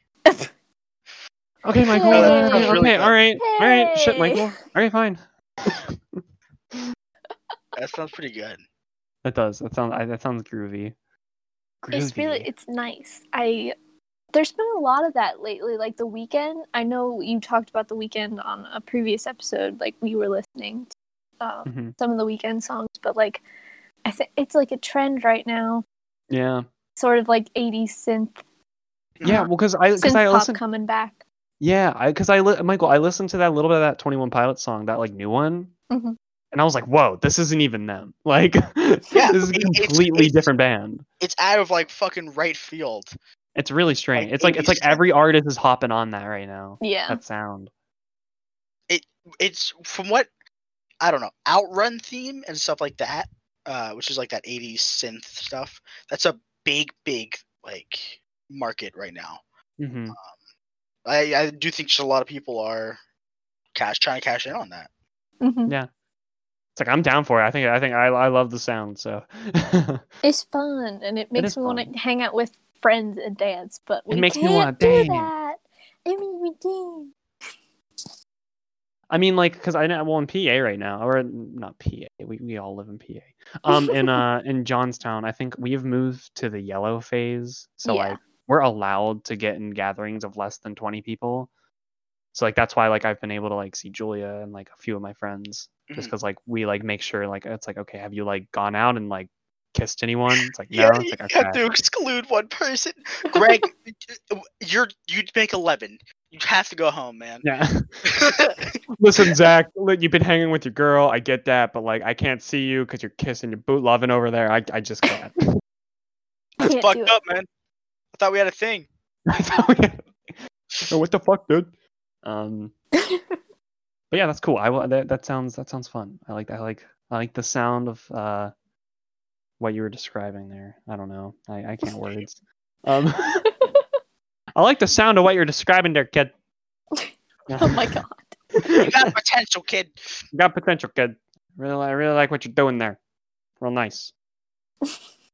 okay, Michael. No, that okay, sounds really okay, good. all right, all right. Shit, Michael. Hey. All right, fine. That sounds pretty good. That does. That sounds. I- That sounds groovy. It's really it's nice. I there's been a lot of that lately. Like the weekend, I know you talked about the weekend on a previous episode. Like we were listening to um, Mhm. some of the weekend songs, but like I think it's like a trend right now, Yeah. sort of like 80s synth Yeah. Well, because I because I synth pop listen. coming back. Yeah. I because I li- Michael. I listened to that little bit of that Twenty One Pilot song, that like new one, Mhm. and I was like, whoa, this isn't even them. Like, this is a it- it's- completely it's- different band. It's out of like fucking right field. It's really strange. like it's like it's like 80s. every artist is hopping on that right now. Yeah. That sound. It's from what I don't know. Outrun theme and stuff like that, uh, which is like that '80s synth stuff. That's a big, big like market right now. Mm-hmm. I, I do think just a lot of people are cash trying to cash in on that. Mhm. It's like I'm down for it. I think I think I I love the sound. So it It's fun and it makes is me want fun. to hang out with friends and dance, but we makes me wanna can't do dance. that. I mean, we do. I mean like because I know well in PA right now or in- not PA we, we all live in PA. Um in uh in Johnstown I think we have moved to the yellow phase. So Yeah. like we're allowed to get in gatherings of less than twenty people. So like that's why like I've been able to like see Julia and like a few of my friends just Mhm. because like we like make sure like it's like okay have you like gone out and like kissed anyone? It's like Yeah, no. It's you like okay. have to exclude one person. Greg, you're you'd make eleven. You have to go home, man. Yeah. Listen, Zach, look, you've been hanging with your girl. I get that, but like, I can't see you because you're kissing your boot loving over there. I, I just can't. Can't Fucked do it. up, man. I thought we had a thing. Oh, what the fuck, dude? Um, but yeah, that's cool. I will. That, that sounds that sounds fun. I like I like I like the sound of uh, what you were describing there. I don't know. I I can't words. Um, I like the sound of what you're describing there, kid. Oh my god. You got potential, kid. You got potential, kid. Really, I really like what you're doing there. Real nice.